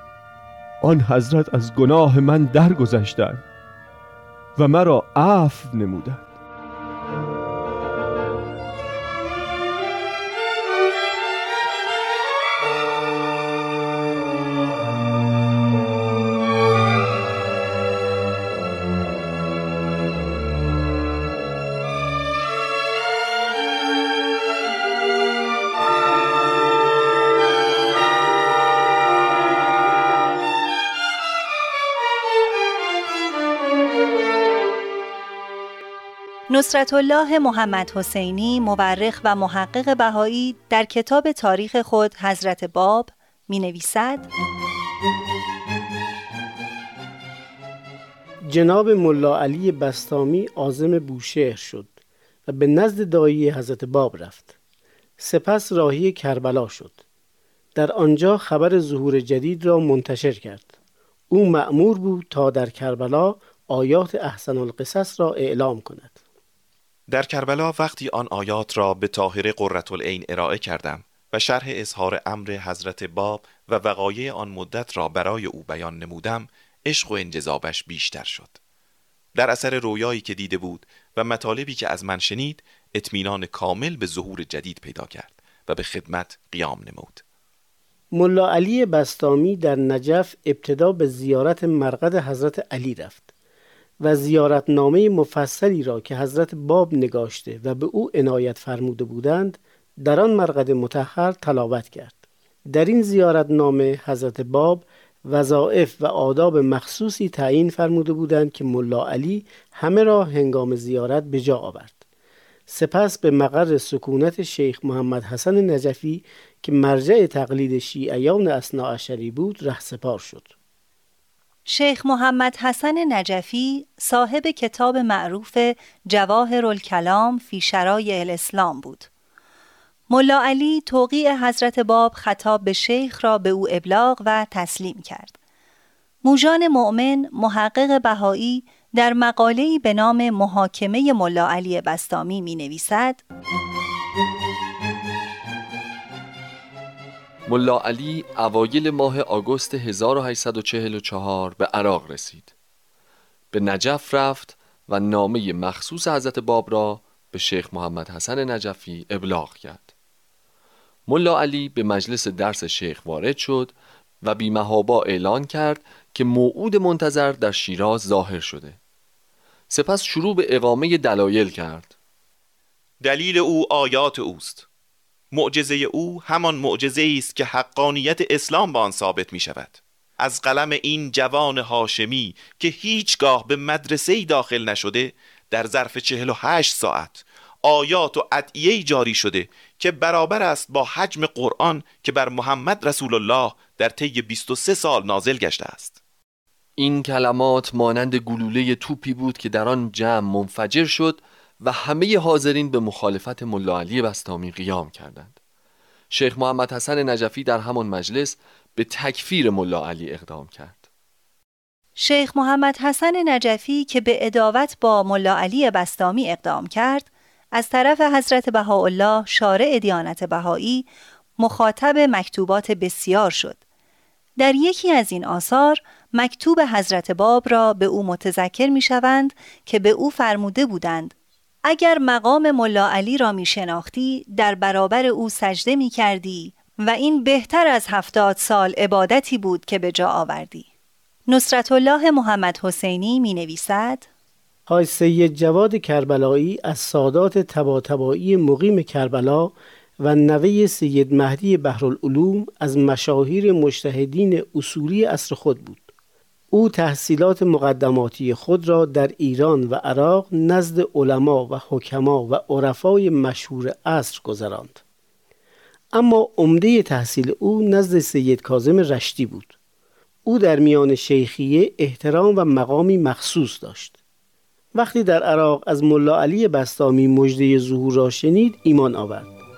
آن حضرت از گناه من درگذشتند و مرا عفو نمودند. نصرت الله محمد حسینی مورخ و محقق بهایی در کتاب تاریخ خود حضرت باب می نویسد جناب ملا علی بستامی آزم بوشهر شد و به نزد دایی حضرت باب رفت. سپس راهی کربلا شد. در آنجا خبر ظهور جدید را منتشر کرد. او مأمور بود تا در کربلا آیات احسن القصص را اعلام کند. در کربلا وقتی آن آیات را به طاهر قررت العین ارائه کردم و شرح اظهار امر حضرت باب و وقایع آن مدت را برای او بیان نمودم عشق و انجذابش بیشتر شد. در اثر رویایی که دیده بود و مطالبی که از من شنید اطمینان کامل به ظهور جدید پیدا کرد و به خدمت قیام نمود. ملا علی بستامی در نجف ابتدا به زیارت مرقد حضرت علی رفت. و زیارتنامه مفصلی را که حضرت باب نگاشته و به او عنایت فرموده بودند در آن مرقد متحر تلاوت کرد. در این زیارتنامه حضرت باب وظائف و آداب مخصوصی تعیین فرموده بودند که ملا علی همه را هنگام زیارت به جا آورد. سپس به مقر سکونت شیخ محمد حسن نجفی که مرجع تقلید شیعیان اصناعشری بود رهسپار شد. شیخ محمد حسن نجفی صاحب کتاب معروف جواهر الکلام فی شرای الاسلام بود. ملا علی توقیع حضرت باب خطاب به شیخ را به او ابلاغ و تسلیم کرد. موجان مؤمن محقق بهایی در مقاله‌ای به نام محاکمه ملا علی بستامی می نویسد ملا علی اوایل ماه آگوست 1844 به عراق رسید. به نجف رفت و نامه مخصوص حضرت باب را به شیخ محمد حسن نجفی ابلاغ کرد. ملا علی به مجلس درس شیخ وارد شد و بیمهابا اعلان کرد که موعود منتظر در شیراز ظاهر شده. سپس شروع به اقامه دلایل کرد. دلیل او آیات اوست. معجزه او همان معجزه است که حقانیت اسلام با آن ثابت می شود از قلم این جوان هاشمی که هیچگاه به مدرسه داخل نشده در ظرف چهل و هشت ساعت آیات و ادعیه جاری شده که برابر است با حجم قرآن که بر محمد رسول الله در طی 23 سال نازل گشته است. این کلمات مانند گلوله توپی بود که در آن جمع منفجر شد و همه حاضرین به مخالفت ملا علی بستامی قیام کردند. شیخ محمد حسن نجفی در همان مجلس به تکفیر ملا علی اقدام کرد. شیخ محمد حسن نجفی که به اداوت با ملا علی بستامی اقدام کرد از طرف حضرت بهاءالله شارع دیانت بهایی مخاطب مکتوبات بسیار شد. در یکی از این آثار مکتوب حضرت باب را به او متذکر می شوند که به او فرموده بودند اگر مقام ملا علی را می شناختی در برابر او سجده می کردی و این بهتر از هفتاد سال عبادتی بود که به جا آوردی. نصرت الله محمد حسینی می نویسد های سید جواد کربلایی از سادات تباتبایی مقیم کربلا و نوه سید مهدی بحرالعلوم از مشاهیر مجتهدین اصولی اصر خود بود. او تحصیلات مقدماتی خود را در ایران و عراق نزد علما و حکما و عرفای مشهور عصر گذراند. اما عمده تحصیل او نزد سید کازم رشتی بود. او در میان شیخیه احترام و مقامی مخصوص داشت. وقتی در عراق از ملا علی بستامی مجده ظهور را شنید ایمان آورد.